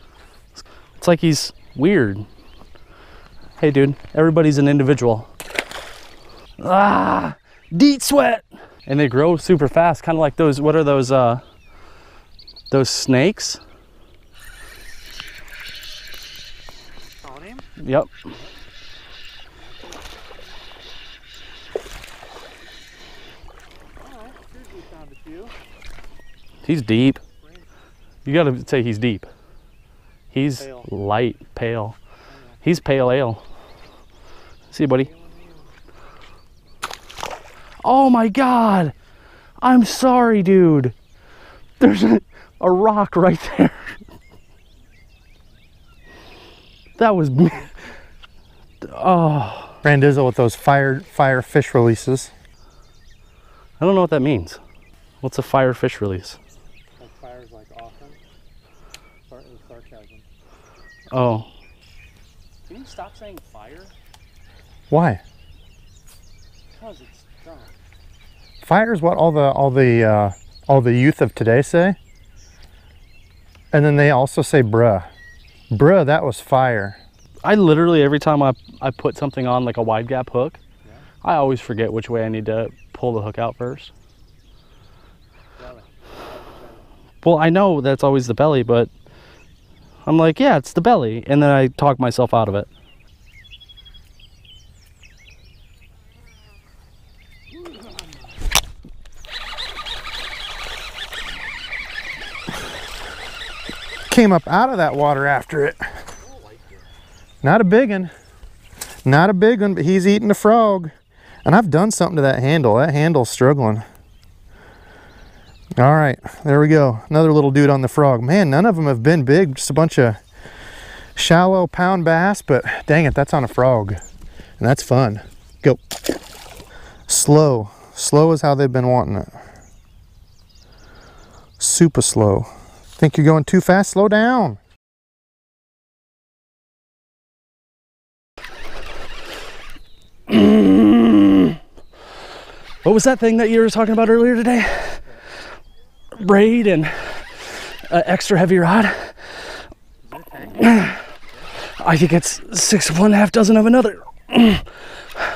It's like he's weird. Hey, dude, everybody's an individual. Ah, deet sweat. And they grow super fast, kind of like those, what are those, uh, those snakes? Yep. Alright, here's we found a few. He's deep. You gotta say he's deep. He's Pale. light, pale. He's pale ale. See, you, buddy. Oh my god! I'm sorry, dude. There's a, a rock right there. That was. me- Oh, Randizzle with those fire fire fish releases. I don't know what that means. What's a fire fish release? Like fires like often. Start with uh, sarcasm. Oh. Can you stop saying fire? Why? Because it's strong. Fire is what all the all the uh, all the youth of today say. And then they also say bruh. Bruh, that was fire. I literally every time I I put something on like a wide gap hook, I always forget which way I need to pull the hook out first. Well, I know that's always the belly, but I'm like, yeah, it's the belly, and then I talk myself out of it. Came up out of that water after it. Not a big one. Not a big one, but he's eating the frog. And I've done something to that handle. That handle's struggling. All right, there we go. Another little dude on the frog. Man, none of them have been big. Just a bunch of shallow pound bass, but dang it, that's on a frog. And that's fun. Go. Slow. Slow is how they've been wanting it. Super slow. Think you're going too fast? Slow down. What was that thing that you were talking about earlier today? Braid and uh, extra heavy rod. I think it's six of one, half dozen of another.